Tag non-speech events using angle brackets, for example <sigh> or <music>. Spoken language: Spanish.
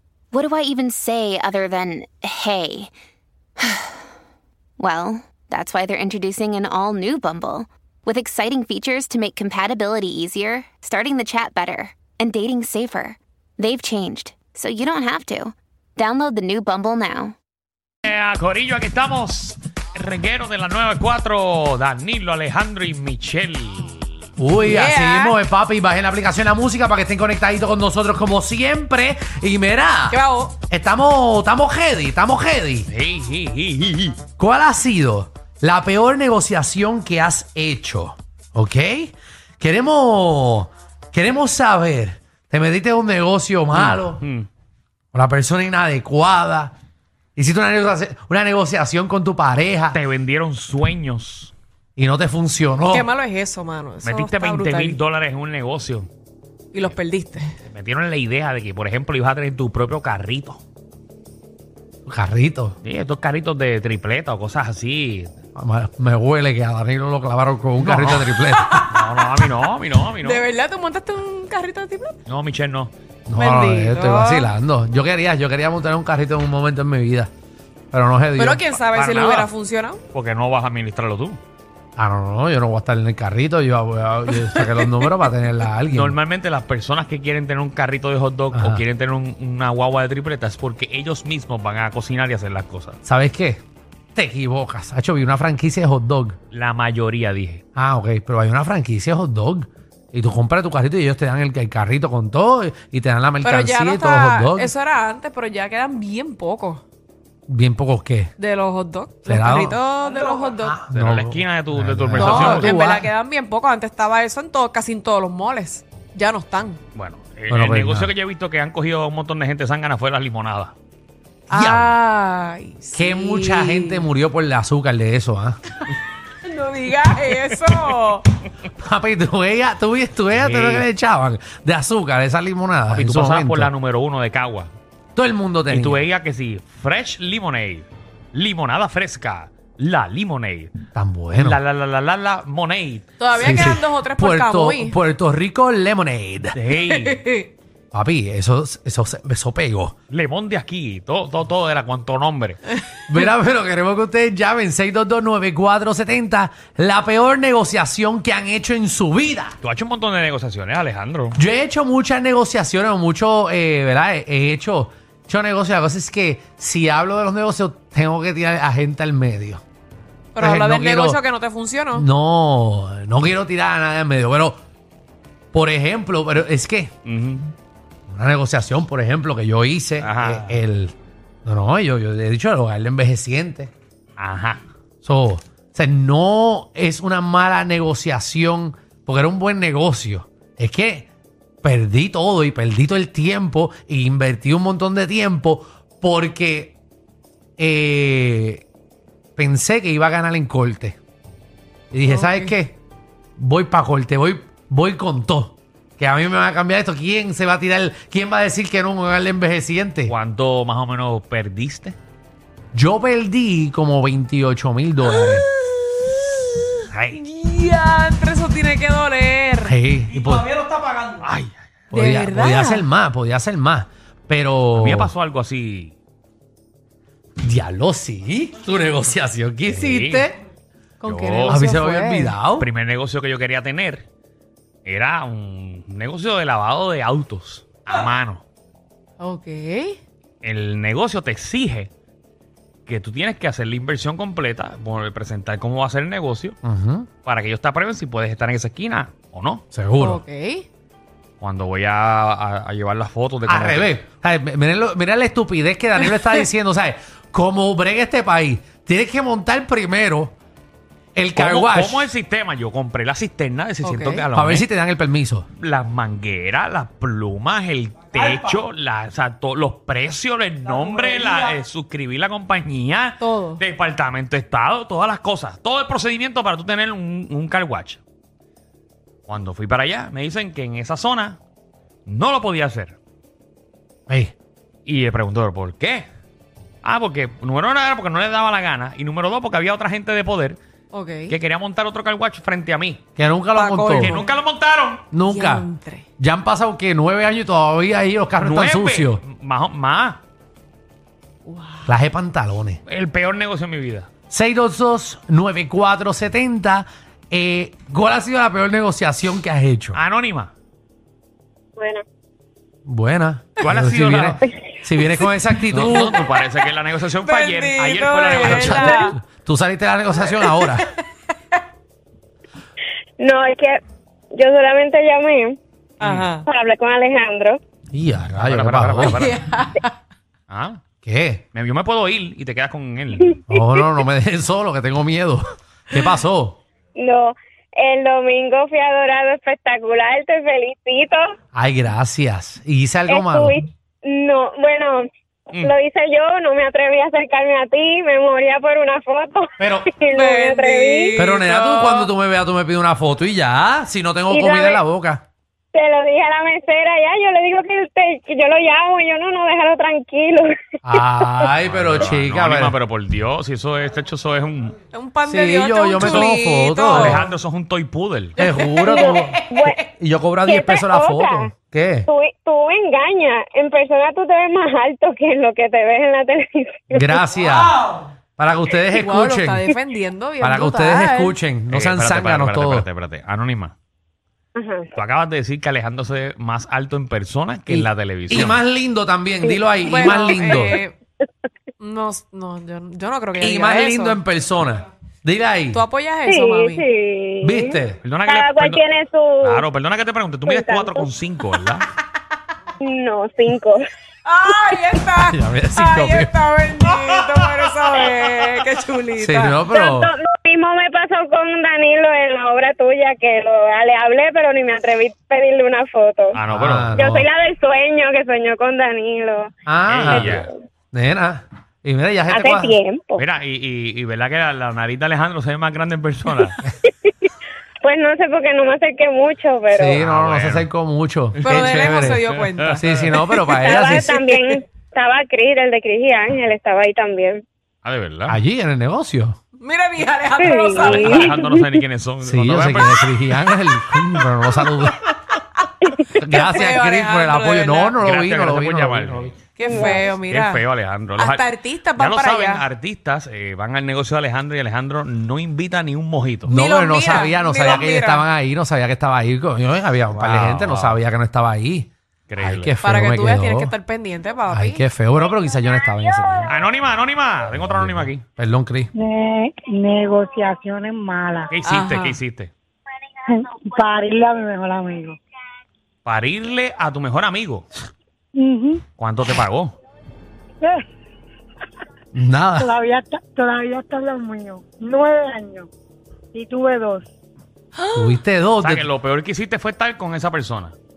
what do I even say other than hey? <sighs> well, that's why they're introducing an all new Bumble with exciting features to make compatibility easier, starting the chat better, and dating safer. They've changed, so you don't have to. Download the new Bumble now. Eh, a Corillo, aquí estamos. El reguero de la 94, Danilo, Alejandro y Michelle. Uy, Yeah. así mismo es, papi. Bajen la aplicación La Música para que estén conectaditos con nosotros como siempre. Y mira, ¿Qué hago? estamos, estamos heady, estamos heady. Sí, sí, sí, sí, sí. ¿Cuál ha sido la peor negociación que has hecho? ¿Ok? Queremos, queremos saber. Te metiste en un negocio malo, con la persona inadecuada. Hiciste una, negocia- una negociación con tu pareja Te vendieron sueños. y no te funcionó. Qué malo es eso, mano. Eso Metiste está 20 brutal. mil dólares en un negocio. Y los perdiste. Te metieron la idea de que, por ejemplo, ibas a tener tu propio carrito. Carrito. Sí, estos carritos de tripleta o cosas así. Me huele que a Danilo lo clavaron con un carrito de <laughs> tripleta. No, no, a mí no, a mí no, a mí no. ¿De verdad tú montaste un carrito de tipo? No, Michelle, no. No, no, Bendito. yo estoy vacilando. Yo quería, yo quería montar un carrito en un momento en mi vida. Pero no se dio. Pero quién sabe para si le nada. hubiera funcionado. Porque no vas a administrarlo tú. Ah, no, no, no, yo no voy a estar en el carrito. Yo, yo- yo saqué los números para tenerla a alguien. Normalmente las personas que quieren tener un carrito de hot dog Ajá. o quieren tener un- una guagua de tripleta es porque ellos mismos van a cocinar y hacer las cosas. ¿Sabes qué? Te equivocas. Hacho, vi una franquicia de hot dog. La mayoría, dije. Ah, ok, pero hay una franquicia de hot dog. Y tú compras tu carrito y ellos te dan el, el carrito con todo y te dan la Pero mercancía ya no y todos los está. hot dogs. Eso era antes, pero ya quedan bien pocos Bien pocos qué. de los hot dogs. Los ¿Será? carritos de los hot dogs. Ah, Pero en la esquina de tu- de tu no, organización. tú en vas. verdad quedan bien pocos. Antes estaba eso en todo, casi en todos los moles. Ya no están. Bueno, el, Bueno, el pues, negocio nada. que yo he visto que han cogido a un montón de gente sangana fue las limonadas. Ay, sí. Que mucha gente murió por el azúcar de eso, ¿ah? No digas eso. <laughs> Papi, tú veías, tú veías, tú veías Sí. todo lo que le echaban de azúcar, esa limonada. Papi, en tú su pasabas por momento. la número uno de Cagua Todo el mundo tenía. y tú veías que sí, Fresh Lemonade, limonada fresca, la Limonade, Tan bueno. la la la la la la Monade. Todavía Sí, quedan sí. dos o tres por Puerto, Camuy. <laughs> Puerto Rico Lemonade. Hey, <laughs> Papi, eso, eso, eso pegó. Lemon de aquí, todo, todo, todo era cuanto nombre. <laughs> Mira, pero queremos que ustedes llamen 6229470 la peor negociación que han hecho en su vida. Tú has hecho un montón de negociaciones, Alejandro. Yo he hecho muchas negociaciones, o mucho, eh, ¿verdad? He, he hecho, hecho negocios. La cosa es que si hablo de los negocios, tengo que tirar a gente al medio. Pero Pues habla no del quiero- negocio que no te funcionó. No, no quiero tirar a nadie en medio, pero por ejemplo, pero es que Ujú. una negociación, por ejemplo, que yo hice, Ajá. eh, el no, no, yo, yo he dicho el hogar de envejeciente. Ajá. So, o sea, no es una mala negociación, porque era un buen negocio. Es que perdí todo y perdí todo el tiempo y invertí un montón de tiempo porque eh, pensé que iba a ganar en corte. Y dije, ¿sabes Ok. qué? Voy para corte, voy, voy con todo. Que a mí me va a cambiar esto. ¿Quién se va a tirar? ¿Quién va a decir que no un hogar de envejeciente? ¿Cuánto más o menos perdiste? Yo perdí como 28 mil dólares. Ay, Ya, entre eso tiene que doler. Sí, y po- ay. podía, verdad? podía hacer más, podía hacer más. Pero. A mí me pasó algo así. Diablo, sí. Tu negociación que Sí. hiciste. ¿Con Yo- qué A mí negocio se me fue? había olvidado. El primer negocio que yo quería tener era un negocio de lavado de autos Ah. a mano. Ok. El negocio te exige que tú tienes que hacer la inversión completa, por presentar cómo va a ser el negocio, Ujú, para que ellos te aprueben si puedes estar en esa esquina o no. Seguro. Ok. Cuando voy a, a- a llevar las fotos de Al cómo- revés. ¿Sabes? M- Miren, lo- miren la estupidez que Danilo está diciendo. ¿Sabes? Como brega este país, tienes que montar primero el car ¿Cómo, wash cómo es el sistema? Yo compré la cisterna de 600 Ok. galones. para ver si te dan el permiso. las mangueras, las plumas, el techo, la- o sea, to- los precios, el nombre, la, eh, suscribir la compañía, Todo. departamento de estado, todas las cosas, todo el procedimiento para tú tener un, un car wash. Cuando fui para allá, me dicen que en esa zona no lo podía hacer. Ey, Y le preguntó, ¿por qué? Ah, porque número uno era porque no le daba la gana. Y número dos, porque había otra gente de poder Ok. que quería montar otro car wash frente a mí. Que nunca lo Paco, montó. Que nunca lo montaron. Ah, Nunca. Diantre. Ya han pasado que nueve años y todavía ahí los carros están Nueve. sucios. Más, más. Laje pantalones. El peor negocio de mi vida. 622-9470. Eh, ¿Cuál ha sido la peor negociación que has hecho? Ah. Anónima. Bueno, Buena. ¿Cuál ha Pero sido si la- vienes- si vienes con esa <laughs> No, actitud, no, tú parece que la negociación fue ayer. Ayer fue la Bendito negociación. él. la- tú saliste de la negociación ahora. no, es que yo solamente llamé Ajá. para hablar con Alejandro. Y a rayos, Para, ¿qué para, para, pasó? para, para. Ah, ¿Qué? me- yo me puedo ir y te quedas con él. No, no, no me dejen solo, que tengo miedo. ¿Qué pasó? No, el domingo fui a Dorado espectacular, te felicito. Ay, gracias. ¿Y hice algo malo? Estuvi- No, bueno, Mm. lo hice yo, no me atreví a acercarme a ti, me moría por una foto. Pero- <laughs> Y no me atreví. Pero, nena, tú cuando tú me veas, tú me pides una foto y ya. Si no tengo Y comida dame- en la boca. Te lo dije a la mesera, ya, yo le digo que usted, que yo lo llamo, y yo no, no, déjalo tranquilo. <laughs> <laughs> Ay, pero chica, Ah, Anónima, pero- pero por Dios, si eso es, este hecho, eso es un. Un pan Sí, de Dios. yo- este es yo un me tomo chulito. fotos, Alejandro, eso es un toy poodle. te juro. como- Bueno, Y yo cobro 10 Siempre pesos la otra. foto. ¿Qué? tú, tú me engañas, en persona tú te ves más alto que en lo que te ves en la televisión. Gracias. Para que ustedes Wow, lo escuchen. está defendiendo bien Para que brutal. ustedes escuchen. No Eh, sean espérate, espérate, zánganos espérate, todos. Espérate, espérate. Anónima. Ajá. Tú acabas de decir que Alejandro se ve más alto en persona que Y- en la Y televisión. más lindo también, dilo ahí. y Bueno, más lindo. eh, no, no, yo, yo no creo que y diga más eso. lindo en persona. Dile ahí. ¿Tú apoyas Sí, eso, mami? sí. ¿Viste? Perdona que Cada le- cual perdo- tiene su... Claro, perdona que te pregunte. Tú mides Exacto. 4,5, ¿verdad? No, cinco. ¡Ay, ahí está! <laughs> Ya me decís ¡Ahí propio. está, bendito! Por eso es. ¡Qué chulita! Sí, no, pero. Tanto- lo mismo me pasó con Danilo en la obra tuya, que lo, ah, le hablé, pero ni me atreví a pedirle una foto. Ah, no, pero. Ah, Yo no. soy la del sueño que soñó con Danilo. Ah, Ella. nena. Y mira, ya se te Hace cuadra. Oh. tiempo. Mira, y, y, y verdad que la, la nariz de Alejandro se ve más grande en persona. Pues no sé porque no me acerqué mucho, pero... Sí, no, no bueno. se acercó mucho. Qué Pero de lejos se chévere. dio cuenta. Sí, sí, no, pero para Estaba ella sí. también... Estaba Cris, el de Cris y Ángel, estaba ahí también. <laughs> Ah, de verdad. Allí, en el negocio. Mira, mi hija, Alejandro lo Sí. sabe. Ale- Alejandro no sé ni quiénes son. Sí, Cuando yo vean sé que per- es Cris y Ángel, coño, pero no lo <laughs> saludé. Gracias, feo, Cris, por el Alejandro, apoyo. de No, no lo Gracias, vi, no lo gracias por vi. no lo vi, llamar. no lo vi. Qué feo, mira. Qué feo, Alejandro. Los Hasta ar- artistas van Ya lo para saben, allá. artistas eh, van al negocio de Alejandro y Alejandro no invita ni un mojito. No, Ni pero los no mira, sabía, no ni sabía los que ellos mira. estaban ahí, no sabía que estaba ahí. coño, había un par de Wow, gente, no wow. sabía que no estaba ahí. Increíble. Ay, qué feo Para me que tú veas, quedó. tienes que estar pendiente, papi. Ay, qué feo. Bueno, pero quizás yo no estaba en ese tiempo. Anónima, anónima. Tengo otra anónima aquí. Perdón, Cris. Ne- negociaciones malas ¿Qué hiciste? Ajá. ¿Qué hiciste? para irle a mi mejor amigo. Parirle a tu mejor amigo. Ujú. ¿Cuánto te pagó? Oh, Eh, Nada. todavía está, todavía están los míos. Nueve años. Y tuve dos. Tuviste O dos. sea, de- que lo peor que hiciste fue estar con esa persona.